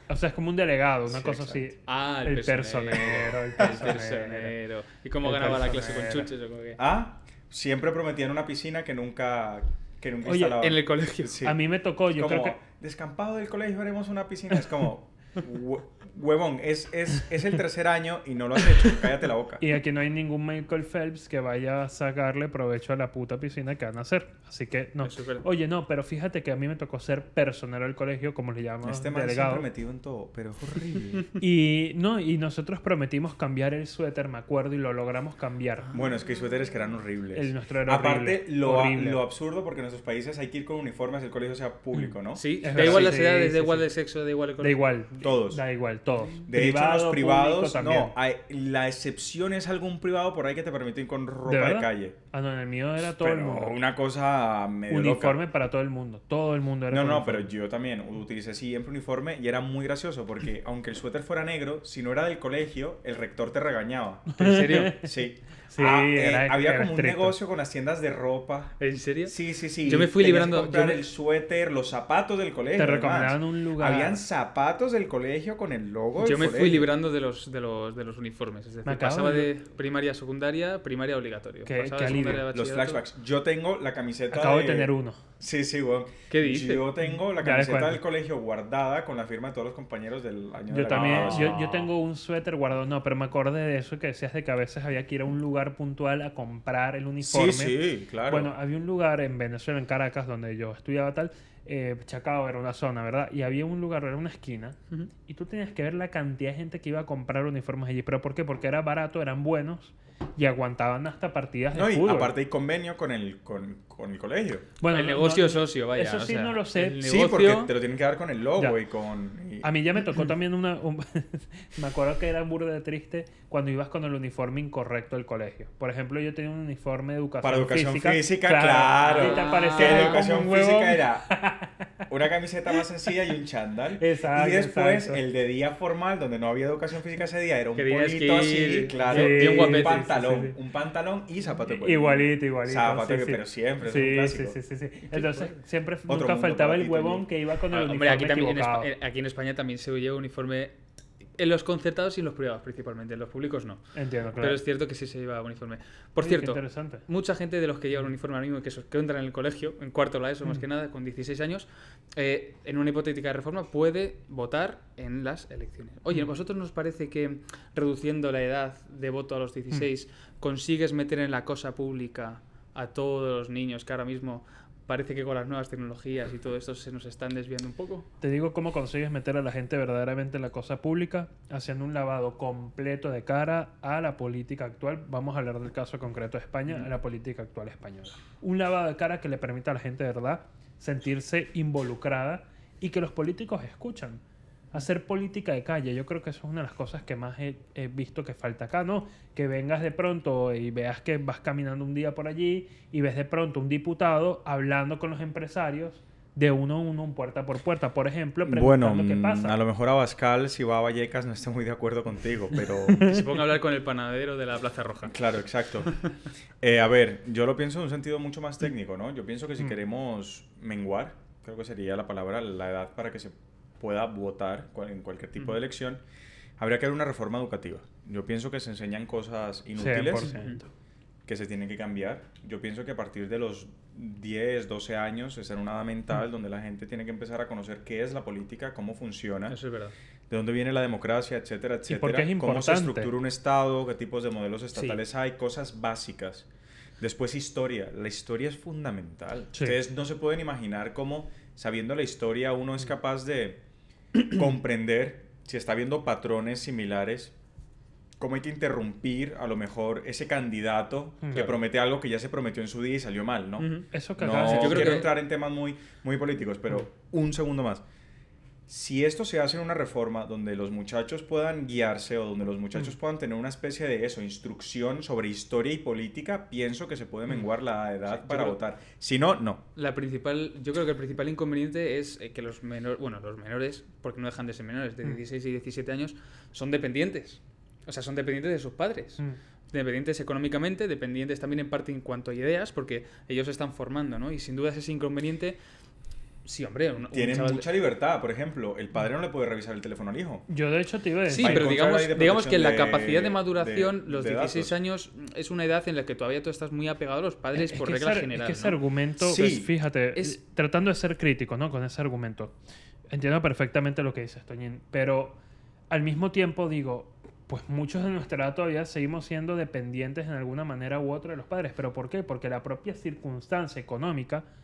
O sea, es como un delegado, una Sí, cosa así. exacto. Ah, el, el personero, el El personero. personero. ¿Y cómo El ganaba la clase con personero. chuches o con qué? Ah, siempre prometían una piscina que nunca, que nunca Oye, instalaban. En el colegio. Sí. A mí me tocó, yo como, creo que... descampado del colegio haremos una piscina. Es como, hue- huevón, es, es, es el tercer año y no lo has hecho. Cállate la boca. Y aquí no hay ningún Michael Phelps que vaya a sacarle provecho a la puta piscina que van a hacer. Así que no. Eso es verdad. Oye, no, pero fíjate que a mí me tocó ser personero del colegio, como le llaman, Este man delegado. siempre metido en todo, pero es horrible. Y no, y nosotros prometimos cambiar el suéter, me acuerdo, y lo logramos cambiar. Bueno, es que hay suéteres que eran horribles. El nuestro era Aparte, horrible, lo, horrible. lo absurdo, porque en nuestros países hay que ir con uniformes, el colegio sea público, ¿no? Sí, Es da verdad. igual las Mm, Sí, edades, sí, da igual sí. el sexo, da igual el Da colegio. igual. Todos. Da igual, todos. De hecho, en los público privados, también. no, ah, hay- la excepción es algún privado por ahí que te permite ir con ropa ¿De de, verdad? calle. Ah, no, en el mío era todo el Pero mundo. una cosa medio loca. Uniforme para todo el mundo. Todo el mundo era No, con no, uniforme. pero yo también utilicé siempre uniforme y era muy gracioso porque aunque el suéter fuera negro, si no era del colegio, el rector te regañaba. ¿En serio? Sí. Ah, eh, Sí, era- había era como un estricto. negocio con las tiendas de ropa. ¿En serio? Sí, sí, sí. Yo me fui Tenías que librando- yo comprar me- el suéter, los zapatos del colegio. Te además. recomendaban un lugar. Habían zapatos del colegio con el logo. del Yo me fui colegio. librando de los, de los, de los uniformes. Es decir, Me acabo pasaba de- de primaria a secundaria, primaria obligatorio. Qué- pasaba qué de secundaria alivio. Los a bachillerato. flashbacks. Yo tengo la camiseta. Acabo de tener uno. Sí, sí, weón. ¿Qué dices? Yo tengo la Ya les camiseta cuento. del colegio guardada con la firma de todos los compañeros del año de Yo la también, graduación. yo, yo tengo un suéter guardado, no, pero me acordé de eso que decías de que a veces había que ir a un lugar puntual a comprar el uniforme. Sí, sí, claro. Bueno, había un lugar en Venezuela, en Caracas, donde yo estudiaba tal, eh, Chacao era una zona, ¿verdad? Y había un lugar, era una esquina, Ujú. y tú tenías que ver la cantidad de gente que iba a comprar uniformes allí. ¿Pero por qué? Porque era barato, eran buenos y aguantaban hasta partidas de No, y fútbol. aparte hay convenio con el, con, con el colegio. Bueno, el no- negocio no- es socio, vaya. eso o sí sea, no lo sé. el Sí, porque negocio- te lo tienen que dar con el logo Ya. y con. y- A mí ya me tocó también una. un- me acuerdo que era burda de triste cuando ibas con el uniforme incorrecto del colegio. Por ejemplo, yo tenía un uniforme de educación Para educación física. física, claro. Y te Ah. que parecía la Ah, educación como un huevón. física era una camiseta más sencilla y un chándal. Exacto, y después exacto. el de día formal, donde no había educación física ese día, era un Querías que polito así, ir claro. bien- bien un guapete, pantalón, sí, sí, sí. un pantalón y zapato de cuello. Igualito, igualito. Zapato sí, que- sí. pero siempre, es un Sí, sí, clásico. pues, sí, sí, sí. Entonces, siempre Otro nunca mundo faltaba para el ti huevón también. que iba con el Ah, uniforme Hombre, aquí también, en equivocado. Espa- eh, aquí en España también se lleva uniforme en los concertados y en los privados principalmente, en los públicos no. Entiendo, claro. eh, Pero es cierto que sí se lleva uniforme. Por Oye, qué cierto, interesante. mucha gente de los que llevan uniforme ahora mismo, que, esos que entran en el colegio, en cuarto de la ESO más que nada, con 16 años, eh, en una hipotética reforma puede votar en las elecciones. Oye, ¿a vosotros nos parece que reduciendo la edad de voto a los 16 consigues meter en la cosa pública a todos los niños que ahora mismo parece que con las nuevas tecnologías y todo esto se nos están desviando un poco? Te digo cómo consigues meter a la gente verdaderamente en la cosa pública, haciendo un lavado completo de cara a la política actual. Vamos a hablar del caso concreto de España, a la política actual española. Un lavado de cara que le permita a la gente de verdad sentirse involucrada y que los políticos escuchan. Hacer política de calle, yo creo que eso es una de las cosas que más he, he visto que falta acá, ¿no? Que vengas de pronto y veas que vas caminando un día por allí y ves de pronto un diputado hablando con los empresarios de uno a uno, puerta por puerta, por ejemplo, preguntando Bueno, qué mm, pasa. a lo mejor Abascal, si va a Vallecas, no está muy de acuerdo contigo, pero. Se ponga a hablar con el panadero de la Plaza Roja. Claro, exacto. Eh, a ver, yo lo pienso en un sentido mucho más técnico, ¿no? Yo pienso que si Mm. queremos menguar, creo que sería la palabra, la edad para que se pueda votar cual- en cualquier tipo de elección, habría que haber una reforma educativa. Yo pienso que se enseñan cosas inútiles 100%. que se tienen que cambiar. Yo pienso que a partir de los 10, 12 años es en una edad mental donde la gente tiene que empezar a conocer qué es la política, cómo ¿Eh? funciona Eso es verdad. de dónde viene la democracia, etcétera, etcétera. por qué es Cómo se importante. estructura un Estado, qué tipos de modelos estatales hay, cosas básicas. Después historia. La historia es fundamental. Sí. Ustedes no se pueden imaginar cómo, sabiendo la historia, uno es capaz de comprender si está viendo patrones similares, cómo hay que interrumpir a lo mejor ese candidato que Claro. promete algo que ya se prometió en su día y salió mal, ¿no? Ujú. Eso que No, acabas de yo decir. creo quiero que- Mm. entrar en temas muy, muy políticos, pero un segundo más. Si esto se hace en una reforma donde los muchachos puedan guiarse o donde los Mm. muchachos puedan tener una especie de eso, instrucción sobre historia y política, pienso que se puede menguar la edad Mm. yo para creo- votar. Si no, no. La principal, yo creo que el principal inconveniente es eh, que los menores, bueno, los menores, porque no dejan de ser menores, de Mm. 16 y 17 años, son dependientes. O sea, son dependientes de sus padres. Mm. Dependientes económicamente, dependientes también en parte en cuanto a ideas, porque ellos se están formando, ¿no? Y sin duda ese inconveniente, sí, hombre, un, un Tienen chaval de- Mm. mucha libertad, por ejemplo. El padre no le puede revisar el teléfono al hijo. Yo de hecho te iba a Sí, decir. Para pero encontrar digamos, ahí de digamos que la protección de- capacidad de de- maduración, los de 16 datos. años, es una edad en la que todavía tú estás muy apegado a los padres por que regla ese- general. que ese ¿no? argumento, Sí. es- fíjate, Es- tratando de ser crítico, ¿no? Con ese argumento. Entiendo perfectamente lo que dices, Toñín, pero al mismo tiempo digo, pues muchos de nuestra edad todavía seguimos siendo dependientes en alguna manera u otra de los padres. ¿Pero por qué? Porque la propia circunstancia económica